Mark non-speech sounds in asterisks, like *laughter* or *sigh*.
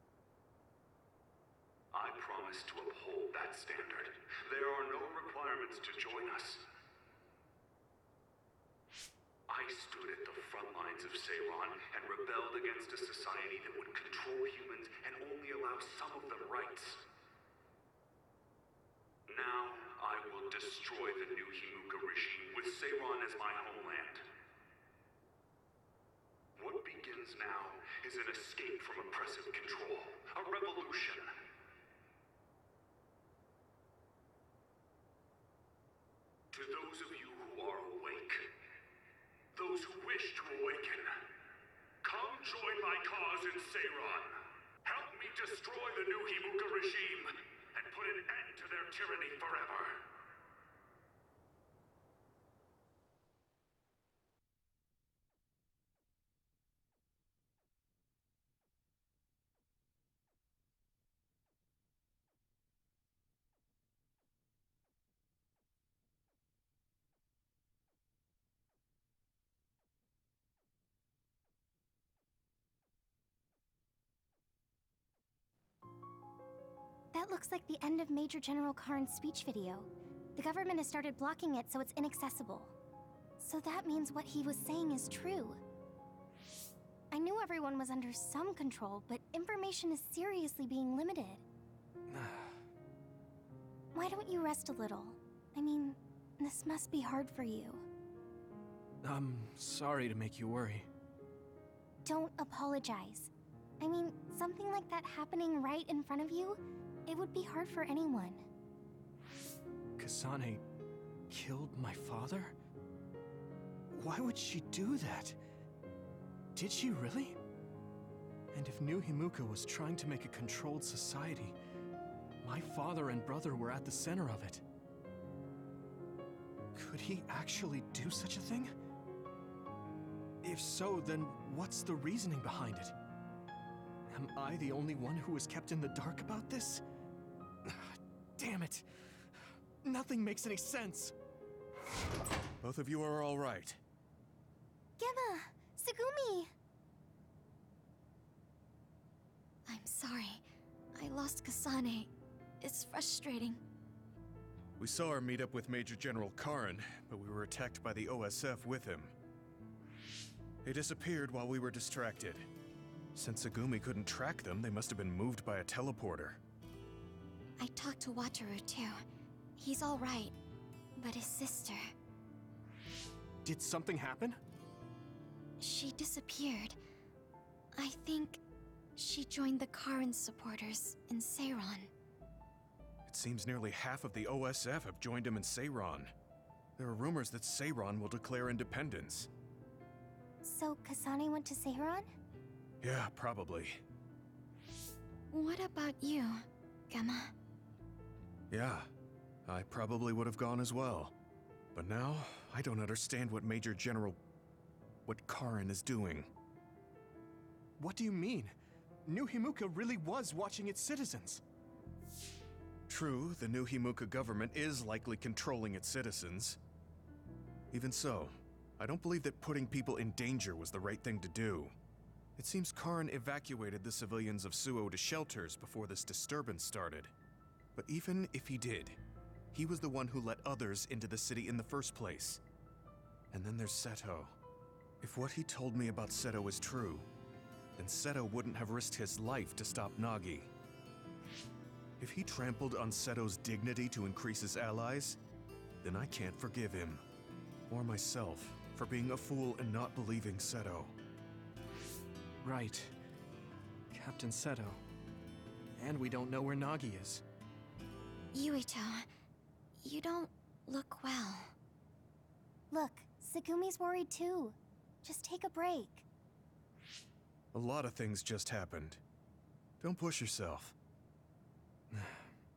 To join us. I stood at the front lines of Seiran and rebelled against a society that would control humans and only allow some of them rights. Now, I will destroy the new Himuka regime with Seiran as my homeland. What begins now is an escape from oppressive control, a revolution. To those of you who are awake, those who wish to awaken, come join my cause in Seiran. Help me destroy the new Himuka regime and put an end to their tyranny forever. That looks like the end of Major General Karen's speech video. The government has started blocking it so it's inaccessible. So that means what he was saying is true. I knew everyone was under some control, but information is seriously being limited. *sighs* Why don't you rest a little? I mean, this must be hard for you. I'm sorry to make you worry. Don't apologize. I mean, something like that happening right in front of you, it would be hard for anyone. Kasane killed my father? Why would she do that? Did she really? And if New Himuka was trying to make a controlled society, my father and brother were at the center of it. Could he actually do such a thing? If so, then what's the reasoning behind it? Am I the only one who was kept in the dark about this? Damn it. Nothing makes any sense. Both of you are all right. Gemma! Tsugumi! I'm sorry. I lost Kasane. It's frustrating. We saw our meetup with Major General Karen, but we were attacked by the OSF with him. They disappeared while we were distracted. Since Tsugumi couldn't track them, they must have been moved by a teleporter. I talked to Wataru too. He's alright. But his sister, Did something happen? she disappeared. I think she joined the Karen supporters in Seiran. It seems nearly half of the OSF have joined him in Seiran. There are rumors that Seiran will declare independence. So Kasane went to Seiran? Yeah, probably. What about you, Gemma? Yeah, I probably would have gone as well. But now, I don't understand what Major General. what Karen is doing. What do you mean? New Himuka really was watching its citizens. True, the new Himuka government is likely controlling its citizens. Even so, I don't believe that putting people in danger was the right thing to do. It seems Karen evacuated the civilians of Suoh to shelters before this disturbance started. But even if he did, he was the one who let others into the city in the first place. And then there's Seto. If what he told me about Seto is true, then Seto wouldn't have risked his life to stop Nagi. If he trampled on Seto's dignity to increase his allies, then I can't forgive him. Or myself for being a fool and not believing Seto. Right. Captain Seto. And we don't know where Nagi is. Yuito, you don't look well. Look, Tsugumi's worried too. Just take a break. A lot of things just happened. Don't push yourself. *sighs*